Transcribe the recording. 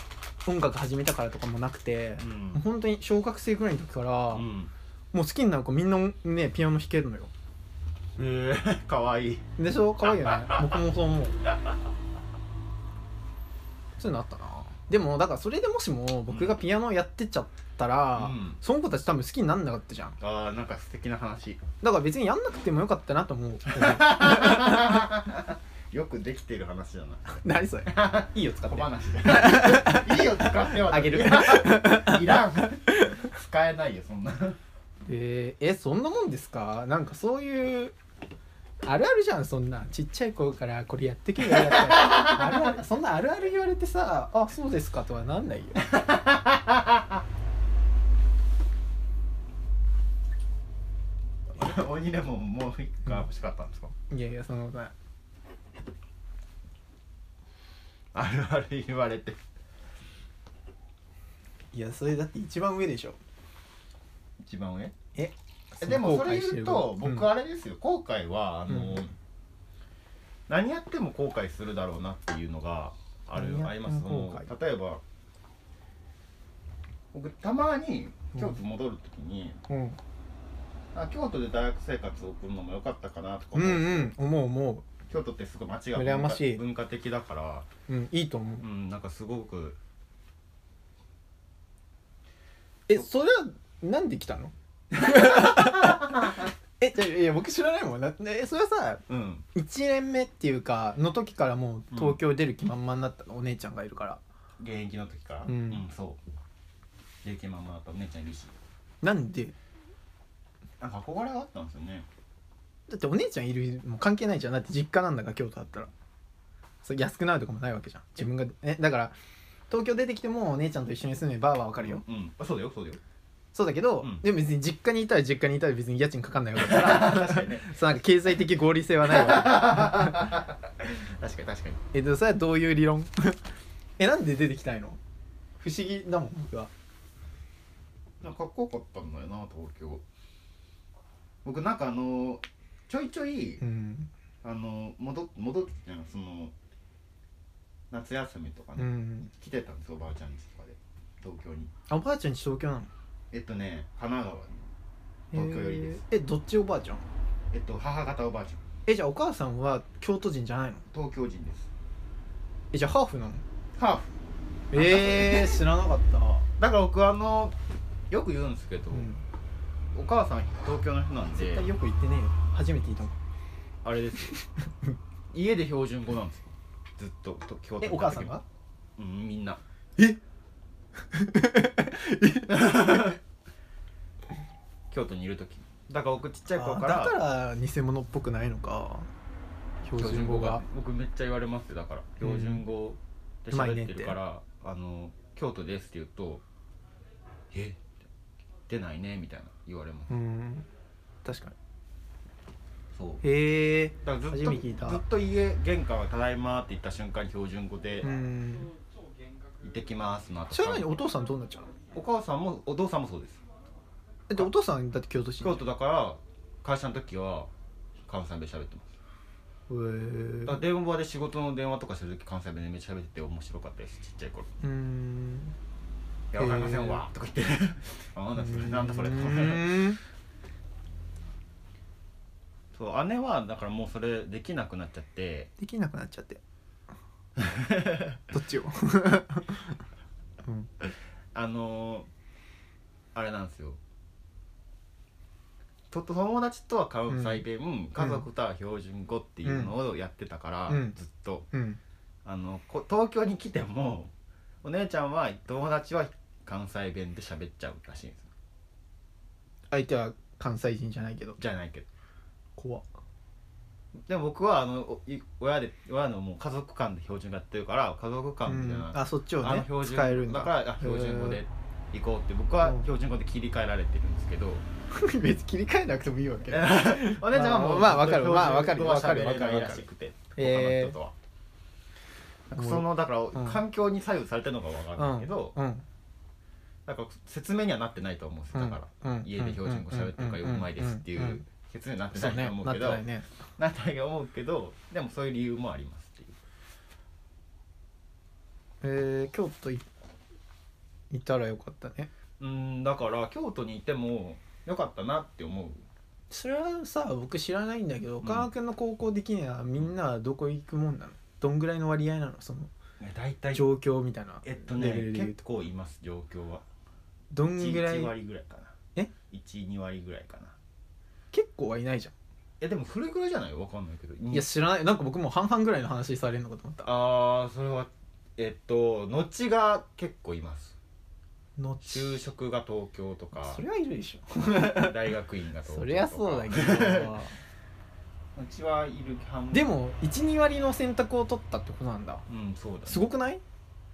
音楽始めたからとかもなくて、うん本当に小学生ぐらいの時から、うんもう好きになる子みんなねピアノ弾けるのよえー、 かわいいでしょ可愛いよ ね僕もそう思うそういうのあったなでもだからそれでもしも僕がピアノをやってっちゃったら、うんその子たち多分好きになんなかったじゃんあーなんか素敵な話だから別にやんなくてもよかったなと 思うよくできてる話 だな何それいいよ使っ小て話 だいいよ使ってはあげる いら ん使えないよそんな えーえそんなもんですかなんかそういうあるあるじゃんそんなちっちゃい子からこれやってけばよかったよあるあるそんなあるある言われてさあそうですかとはなんないよ鬼レモンもう一回欲しかったんですかいやいやそんなことないあるある言われていやそれだって一番上でしょ一番上えでもそれ言うと後悔してる僕あれですよ後悔はあの、うん何やっても後悔するだろうなっていうのがある何あやってりもますそ後の例えば僕たまに京都戻る時に、うんあ京都で大学生活を送るのも良かったかなとかう思う、んうん思う思京都ってすごい街が羨文ま化しい文化的だから、ううんいいと思ううん、なんかすごくえそれはなんで来たの えじゃあいや僕知らないもんなえそれはさうん1年目っていうかの時からもう東京出る気満々だったの、お姉ちゃんがいるから現役の時からうんそうできまんもやっぱめっちゃ嬉しいなんでなんか憧れがあったんですよねだってお姉ちゃんいるもう関係ないじゃんだって実家なんだから京都だったらそれ安くなるとかもないわけじゃん自分がえだから東京出てきてもお姉ちゃんと一緒に住めばはわかるようんあそうだよ そうだよそうだけど、うんでも別に実家にいたら実家にいたら別に家賃かかんないわけ だから確かにねそうなんか経済的合理性はないわ確かに確かにえっとそれはどういう理論 えなんで出てきたいの不思議だもん僕はなんかかっこよかったんだよな東京僕なんかあのちょいちょいうんあの戻っ戻ってきたのその夏休みとかうね、ん来てたんですおばあちゃん家とかで東京にあおばあちゃんち東京なのえっとね神奈川に東京よりですえーえどっちおばあちゃんえっと母方おばあちゃんえじゃあお母さんは京都人じゃないの東京人ですえじゃあハーフなのハーフえー、知らなかった、だから僕あのよく言うんですけど、うん、お母さん東京の人なん絶で対よく言ってねえよ初めて言ったもんあれ ですよ家で標準語なんですよずっとと京都えにおいた時母さんもがうんみんな え 京都にいる時だから僕ちっちゃいだ頃かからら偽物っぽくないのか標標準準語語がが僕めっちゃ言われますよだから標準語で喋ってるから「あの京都です」って言うと「え出ないね」みたいな言われますうん確かにそうへえだからずっ初とめて聞いたずっと家玄関は「ただいま」って言った瞬間に標準語で「うん行ってきます」の後それなのにお父さんどうなっちゃうのお母さんもお父さんもそうですだってお父さんだって京都市京都だから会社の時は関西弁喋ってますへだーから電話で仕事の電話とかしてる時関西弁でめっちゃ喋ってて面白かったですちっちゃい頃うーんいや、わかりませんわ、とか言って。 あ、なんだそれ、なんだそれ。うーん そう、姉は、だから、もう、それ、できなくなっちゃって。できなくなっちゃって どっちをうんあのーあれなんですよ。と、友達とは関西弁、家族とは標準語っていうのをやってたから、うんずっと。うんあの、こ、東京に来ても。お姉ちゃんは、友達は関西弁で喋っちゃうらしいんですよ。相手は関西人じゃないけどじゃないけど。怖っでも僕はあのおい親で親のもう家族間で標準語やってるから家族間みたいなうんあそっちをあのね標準使えるんだだからあ標準語で行こうって僕は標準語で切り替えられてるんですけど 別に切り替えなくてもいいわけお姉ちゃんはもうまあまあわか標る準語はまあわかるわかる喋れないらしくて他えのー人とは、なんもかうそのだから、ん環境に左右されてるのかわかんないけど、うんなんか説明にはなってないと思うんですよだから、うん家で標準語喋ってるからうまいですっていんう説明になってそなういとね思うなっけてどないねなってないと思うけどでもそういう理由もありますっていうえー、京都いいたらよかったねうんだから京都にいてもよかったなって思うそれはさ僕知らないんだけどん岡川君の高校的にはみんなはどこ行くもんなのどんぐらいの割合なのそのね大体状況みたいなえっとレベねルで言う結構います状況はどんぐら1い割ぐらいかなえ12割ぐらいかな結構はいないじゃえでもそれぐらいじゃないわかんないけどんいや知らないなんか僕もう半々ぐらいの話されるのかと思ったああそれはえっと後が結構いますのち就職が東京とかそりゃいるでしょ大学院が東京とかそりゃそうだけどうちはいる半分 でも12割の選択を取ったってことなんだうんそうだ、ね、すごくない